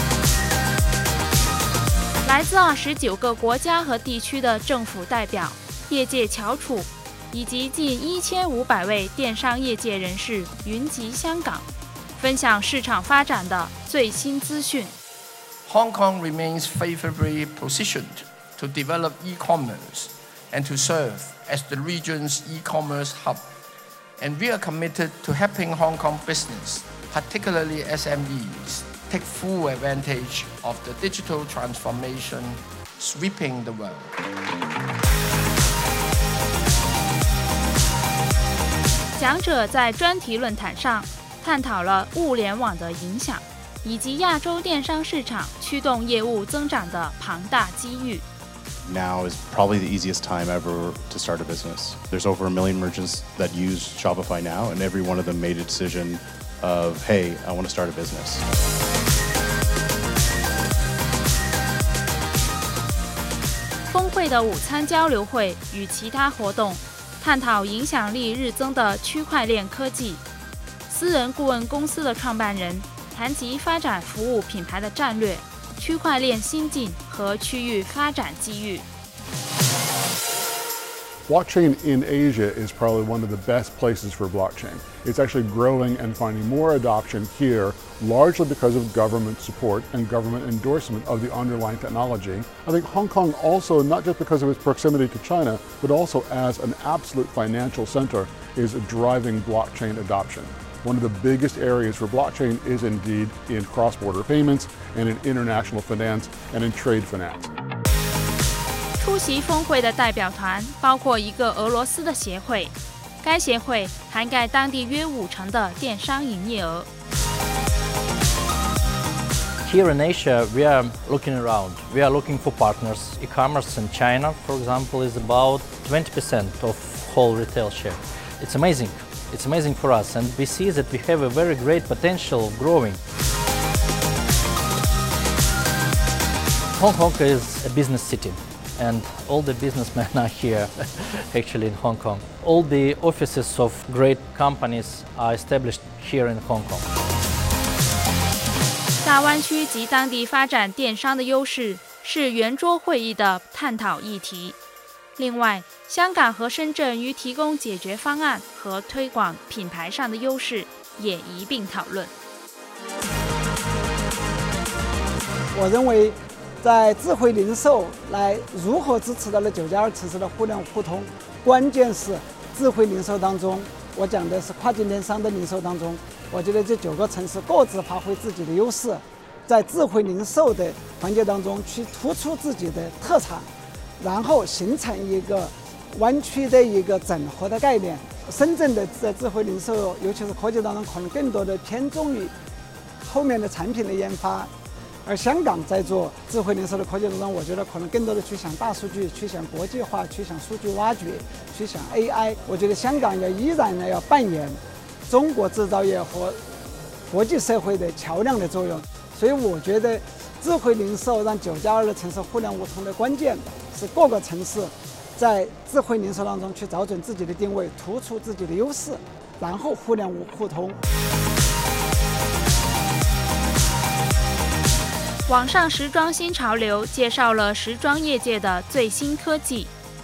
来自二十九个国家和地区的政府代表、业界翘楚，以及近一千五百位电商业界人士云集香港，分享市场发展的最新资讯。Hong Kong remains favorably positioned to develop e-commerce and to serve as the region's e-commerce hub. And we are committed to helping Hong Kong business, particularly SMEs, take full advantage of the digital transformation sweeping the world. 讲者在专题论坛上探讨了物联网的影响。以及亚洲电商市场驱动业务增长的庞大机遇。Now is probably the easiest time ever to start a business. There's over a million merchants that use Shopify now, and every one of them made a decision of, hey, I want to start a business. 峰会的午餐交流会与其他活动，探讨影响力日增的区块链科技。私人顾问公司的创办人谈及发展服务品牌的战略、区块链新进和区域发展机遇。Blockchain in Asia is probably one of the best places for blockchain. It's actually growing and finding more adoption here, largely because of government support and government endorsement of the underlying technology. I think Hong Kong also, not just because of its proximity to China, but also as an absolute financial center, is driving blockchain adoption. One of the biggest areas for blockchain is indeed in cross-border payments and in international finance and in trade finance. 出席峰会的代表团包括一个俄罗斯的协会，该协会涵盖当地约五成的电商营业额。Here in Asia, we are looking around. We are looking for partners. E-commerce in China, for example, is about 20% of whole retail share. It's amazing. It's amazing for us and we see that we have a very great potential of growing. Hong Kong is a business city and all the businessmen are here actually in Hong Kong. All the offices of great companies are established here in Hong Kong. 大湾区及当地发展电商的优势是圆桌会议的探讨议题。另外，香港和深圳于提供解决方案和推广品牌上的优势也一并讨论。我认为。在智慧零售来如何支持到了九加二城市的互联互通？关键是智慧零售当中，我讲的是跨境电商的零售当中，我觉得这九个城市各自发挥自己的优势，在智慧零售的环节当中去突出自己的特长，然后形成一个湾区的一个整合的概念。深圳的在智慧零售，尤其是科技当中，可能更多的偏重于后面的产品的研发。而香港在做智慧零售的科技当中，我觉得可能更多的去想大数据，去想国际化，去想数据挖掘，去想 AI。我觉得香港要依然呢要扮演中国制造业和国际社会的桥梁的作用。所以我觉得智慧零售让九加二的城市互联互通的关键是各个城市在智慧零售当中去找准自己的定位，突出自己的优势，然后互联互通。网上时装新潮流介绍了时装业界的最新科技，